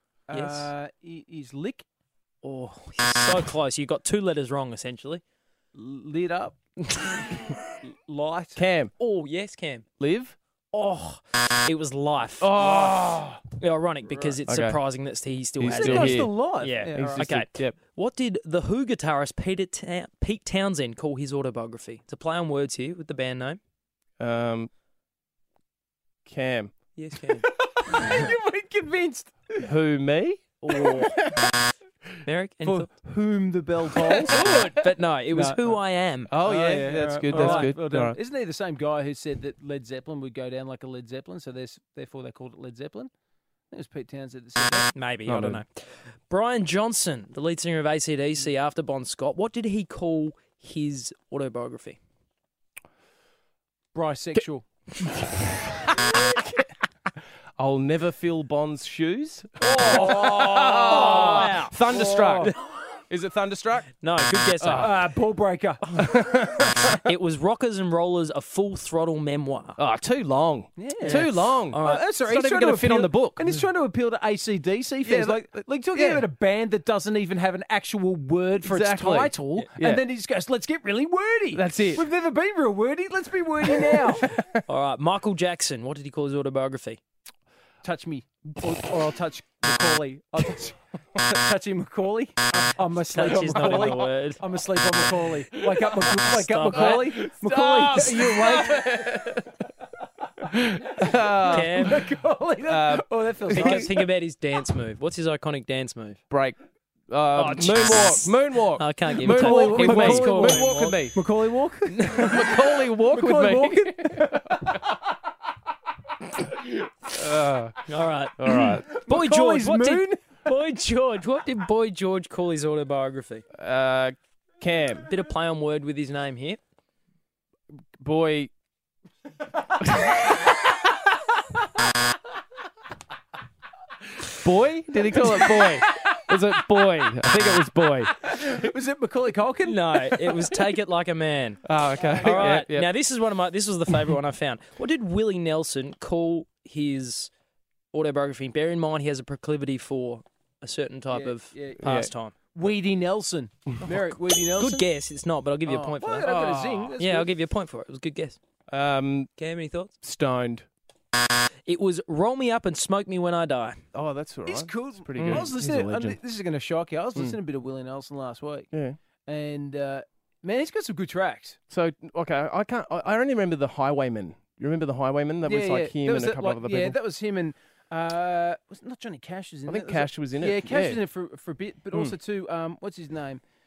Yes. Uh, he- he's lick Oh, so close. You got two letters wrong, essentially. lit up, light. Cam, Oh, yes, Cam. live. Oh, it was life. Oh, Ironic because it's Okay. surprising that he still He's has still it. Guy's here. still alive. yeah Yeah. He's all It's right. just a- Okay. yep. What did the Who guitarist Peter Ta- Pete Townsend call his autobiography? It's a play on words here with the band name. Um, Cam, Yes, Cam. you weren't convinced. who me? oh. Merrick, any For thought? whom the bell tolls. but no, it was No, Who no. I Am. Oh, yeah, yeah, that's all good. right, That's all right, good. well done. All right. Isn't he the same guy who said that Led Zeppelin would go down like a Led Zeppelin? So there's, therefore they called it Led Zeppelin. I think it was Pete Townsend that said that. Maybe, No, I don't no. know. Brian Johnson, the lead singer of ACDC after Bon Scott, what did he call his autobiography? Bisexual. I'll never fill Bond's shoes. Oh, Oh, wow. Thunderstruck. Is it Thunderstruck? No, good guess. though. uh, Ah, ball breaker. It was Rockers and Rollers, a full throttle memoir. Oh, too long. Yeah. Too long. All Oh, right. that's all It's not right. He's even trying gonna to fit on appeal- the book. And he's trying to appeal to ACDC fans. Yeah, like, like- like talking yeah. about a band that doesn't even have an actual word for Exactly. its title. Yeah. And then he just goes, let's get really wordy. That's it. We've never been real wordy. Let's be wordy now. All right, Michael Jackson, what did he call his autobiography? touch me. Or, or I'll touch Macaulay. I'll touch, touching Macaulay. I'm asleep Touch on is not in the Macaulay. word. I'm asleep on Macaulay. Wake up, Macaulay. Wake Stop up, Macaulay. Macaulay, Stop. are you awake? Uh, Cam, Macaulay. That- oh, that feels think, nice. think about his dance move. What's his iconic dance move? Break. Uh, Jesus. moonwalk. Moonwalk. I can't give it. Moonwalk with me. Macaulay walk. Moonwalk with me. Macaulay Macaulay walk walk. Macaulay with walk. me. All right, All right. Boy Macaulay George. What moon. did Boy George? What did Boy George call his autobiography? Uh, Cam, Bit of play on word with his name here. boy. boy? Did he call it boy? Was it boy? I think it was boy. Was it Macaulay Culkin? No, it was take it like a man. Oh, okay. All right. Now this is one of my. This was the favorite one I found. What did Willie Nelson call his autobiography? Bear in mind he has a proclivity for a certain type Yeah, of yeah, yeah. pastime. Weedy Nelson. Merrick Weedy Nelson. Oh. Good guess. It's not, but I'll give you a point for Well, I that. Oh. got a zing. That's yeah, good. I'll give you a point for it. It was a good guess. Um, Cam, any thoughts? stoned. It was roll me up and smoke me when I die. Oh, that's all right. He's cool. Mm. pretty good. I was He's a listening. I legend. mean, this is going to shock you. I was listening to a bit of Willie Nelson last week, Yeah. and uh, man, he's got some good tracks. So okay, I can't. I- I only remember the Highwayman. You remember the Highwayman? That was like There him was and a that, couple like- of other Yeah, people. that was him and uh, was it not Johnny Cash was in. I that? think it- Cash was in it. Yeah, Cash was Yeah. Hmm. in it for for a bit, but also too. Um, what's his name?